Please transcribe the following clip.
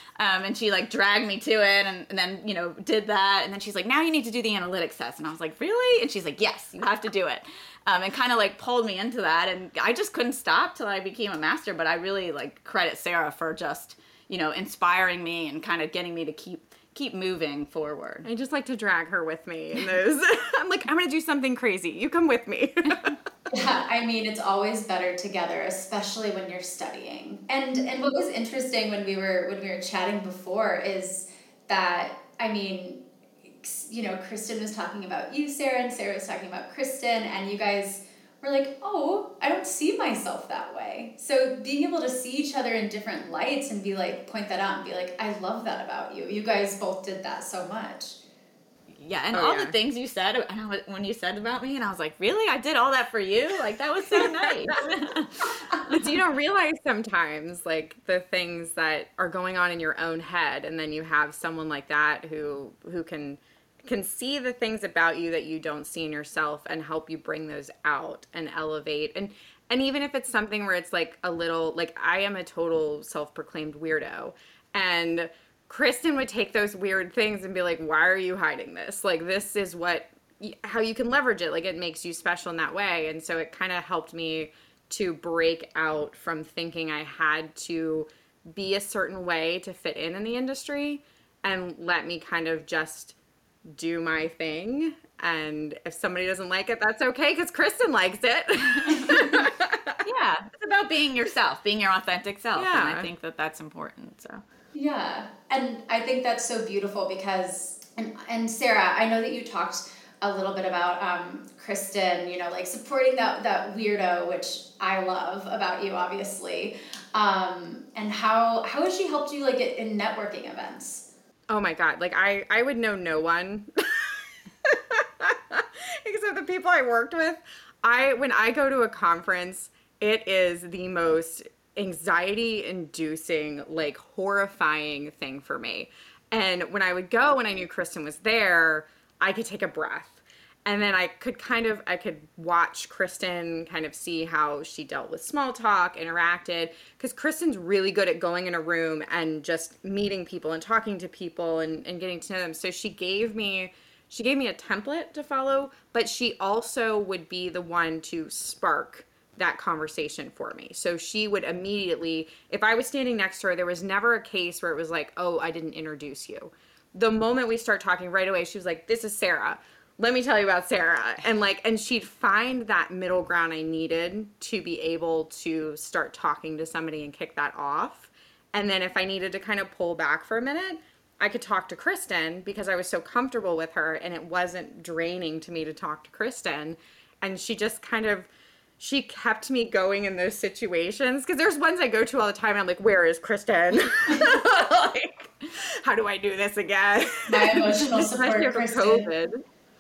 Um, and she like dragged me to it and, and, then, you know, did that. And then she's like, now you need to do the analytics test. And I was like, really? And she's like, yes, you have to do it. Um, and kind of like pulled me into that. And I just couldn't stop till I became a master. But I really like credit Sarah for just, you know, inspiring me and kind of getting me to keep keep moving forward. I just like to drag her with me in those. I'm like, I'm gonna do something crazy. You come with me. yeah, I mean, it's always better together, especially when you're studying. And and what was interesting when we were when we were chatting before is that I mean, you know, Kristen was talking about you, Sarah, and Sarah was talking about Kristen, and you guys we're like, oh, I don't see myself that way. So being able to see each other in different lights and be like, point that out and be like, I love that about you. You guys both did that so much. Yeah, and oh, all yeah. the things you said and was, when you said about me, and I was like, really? I did all that for you? Like, that was so nice. but you don't realize sometimes, like, the things that are going on in your own head, and then you have someone like that who who can can see the things about you that you don't see in yourself and help you bring those out and elevate. And and even if it's something where it's like a little like I am a total self-proclaimed weirdo. And Kristen would take those weird things and be like why are you hiding this? Like this is what how you can leverage it. Like it makes you special in that way. And so it kind of helped me to break out from thinking I had to be a certain way to fit in in the industry and let me kind of just do my thing. And if somebody doesn't like it, that's okay because Kristen likes it. yeah, it's about being yourself, being your authentic self. Yeah. And I think that that's important. So, yeah. And I think that's so beautiful because, and, and Sarah, I know that you talked a little bit about um, Kristen, you know, like supporting that, that weirdo, which I love about you, obviously. Um, and how, how has she helped you like in networking events? Oh my God. Like I, I would know no one except the people I worked with. I, when I go to a conference, it is the most anxiety inducing, like horrifying thing for me. And when I would go, when I knew Kristen was there, I could take a breath. And then I could kind of I could watch Kristen kind of see how she dealt with small talk, interacted because Kristen's really good at going in a room and just meeting people and talking to people and, and getting to know them. So she gave me she gave me a template to follow, but she also would be the one to spark that conversation for me. So she would immediately, if I was standing next to her, there was never a case where it was like, oh, I didn't introduce you. The moment we start talking right away, she was like, this is Sarah. Let me tell you about Sarah. And like, and she'd find that middle ground I needed to be able to start talking to somebody and kick that off. And then if I needed to kind of pull back for a minute, I could talk to Kristen because I was so comfortable with her and it wasn't draining to me to talk to Kristen. And she just kind of she kept me going in those situations because there's ones I go to all the time. I'm like, where is Kristen? like, how do I do this again? My emotional support, Kristen. COVID.